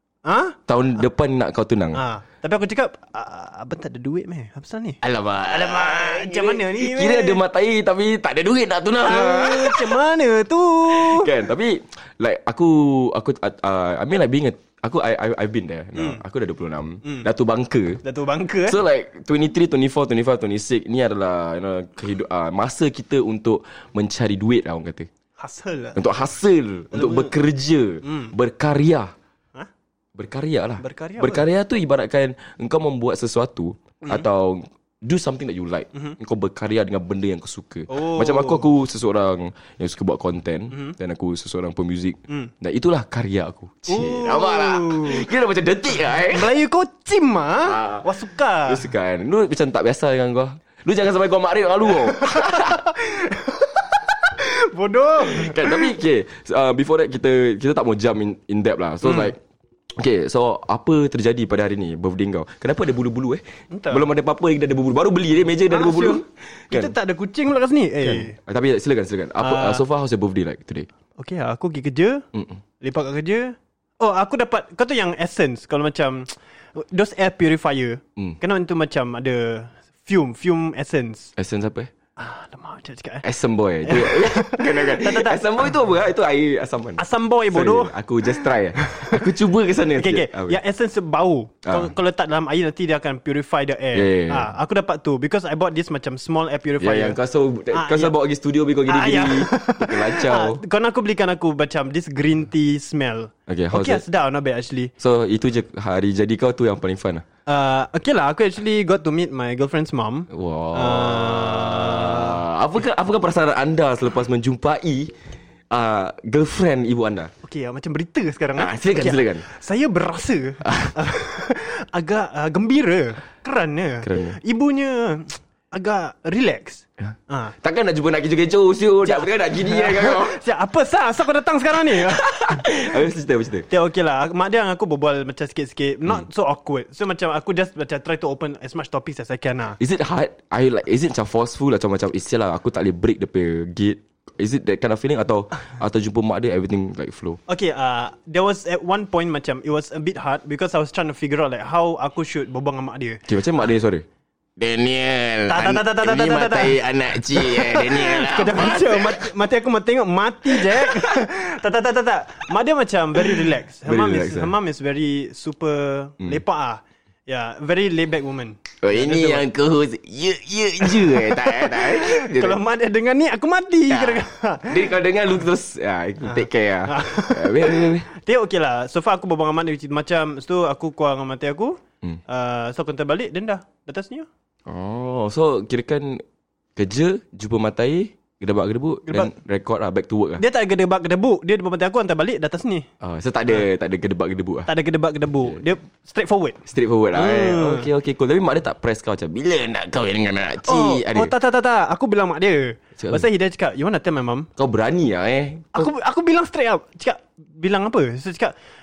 Ha? Tahun depan nak kau tunang. Ha. Tapi aku cakap "Ah, Abang tak ada duit meh Apa pasal ni? Alamak. Alamak, macam mana ni, Kira weh? ada matai tapi tak ada duit nak tunang. Ah, Macam mana tu? kan tapi like aku aku uh, I mean like being a aku I, I I've been there. No, Aku dah 26. Hmm. Dah tu bangka. Dah tu bangka eh So like 23, 24, 25, 26 Ni adalah you know, kehidup, uh, Masa kita untuk Mencari duit lah orang kata Hustle lah Untuk hasil Untuk bekerja Berkarya Ha? Berkarya lah Hmm. Berkarya apa? Hmm. Berkarya tu ibaratkan Engkau membuat sesuatu Atau Do something that you like Engkau berkarya dengan benda yang kau Mhm. suka Oh. Mhm. Macam aku, aku seseorang Yang suka buat konten Dan aku seseorang pemuzik Dan itulah karya aku Hmm. Cik, Oh. nampak lah Kira macam detik lah eh Melayu kau cim ah. Ah. Wah suka. Lu suka kan Lu macam tak biasa dengan gua Lu jangan sampai gua makrif dengan lu tau. Bodoh. kan, Tapi okay uh, Before that kita Kita tak mau jump in, in depth lah Hmm. So like Okay so Apa terjadi pada hari ni Birthday kau Kenapa ada bulu-bulu eh Entah. Belum ada apa-apa lagi Dah ada bulu-bulu Baru beli dia meja Dah Ah, ada bulu-bulu sure. Kita Kan? tak ada kucing pula kat sini. Eh. Ah, Tapi silakan silakan apa, Ah. uh, So far how's your birthday like today Okey, ah, aku pergi kerja. Mm-mm. Lepak kat kerja. Oh, aku dapat kau tu yang essence kalau macam those air purifier. Mm. Kena itu macam ada fume, fume essence. Essence apa eh Ah, lemak macam cakap eh. Asam boy Itu- Kena kan Asam boy tu apa ah? Itu air asaman Asam boy Sorry, bodoh. Aku just try eh. Aku cuba ke Okay, sana Ya. okay. sikit. Ah, Yang essence bau. Kalau, Ah. kalau letak dalam air nanti dia akan purify the air. Yeah, yeah, yeah. Ah, aku dapat tu because I bought this macam small air Ya, purifier. yang kau selalu Ah, Kau ya. selalu bawa pergi studio Bagi kau gini-gini Ah, ya. Kau Kacau Ah, kawan aku belikan aku macam this green tea smell. Okay, how's okay, it? sedap not bad actually. So itu je hari jadi kau tu yang paling fun lah Uh, okay lah, aku actually got to meet my girlfriend's mom. Wow Uh, Apakah apakah perasaan anda selepas menjumpai uh, girlfriend ibu anda? okay, ah, macam berita sekarang. eh. Ah, silakan, okay, silakan. Ah. Saya berasa agak uh, gembira kerana, Kerana? ibunya agak relax. Ya. Ah. Takkan nak jumpa nak kecoh-kecoh siul, nak nak gini kan kau. Siap, apa sah? Asal kau datang sekarang ni? Habis cerita habis cerita. Okay, okay lah. Mak dia dengan aku berbual macam sikit-sikit. Hmm. Not so awkward. So macam aku just macam try to open as much topics as I can lah. Is it hard? I like is it macam forceful atau macam is lah aku tak boleh break the pay gate. Is it that kind of feeling atau atau jumpa mak dia everything like flow? Okay, uh, there was at one point macam it was a bit hard because I was trying to figure out like how aku should berbual dengan mak dia. Okay, macam mak dia suara. Daniel Tak, tak, tak, tak, tak, tak, tak, tak, tak. anak cik eh Daniel Kau dah baca mati, mati aku mau tengok Mati Jack Tak tak tak tak tak Mak dia macam Very relaxed Her Very mom is relaxed, eh? Hmm. Her mom is very Super Lepak ah Yeah Very laid back woman Oh, ini yang co-host Ye ye je eh Tak eh tak eh Dia- Kalau mak dia dengar ni Aku mati Ya. kadang-kadang. Dia kalau dengar Lu terus ah, Take care lah Ah, Wait wait wait Tapi okay lah So far aku berbual dengan mak dia which is Macam Lepas tu aku keluar dengan mati aku Hmm. uh, So aku hantar balik Then dah Datang sini lah. Oh So kirakan Kerja Jumpa matai Gedebak gedebuk Dan record lah Back to work lah Dia tak ada gedebak-gedebuk Dia depan mati aku hantar balik Datang sini oh, So tak Ah. ada Tak ada gedebak gedebuk lah Tak ada gedebak-gedebuk Dia straight forward Straight forward lah eh. Hmm. Okay okay cool Tapi mak dia tak press kau Macam bila nak kahwin dengan anak Oh, cik Ada. oh tak tak tak tak Aku bilang mak dia Cakap Pasal dia cakap You want to tell my mom Kau berani lah eh Aku aku bilang straight up. Cakap bilang apa? So cakap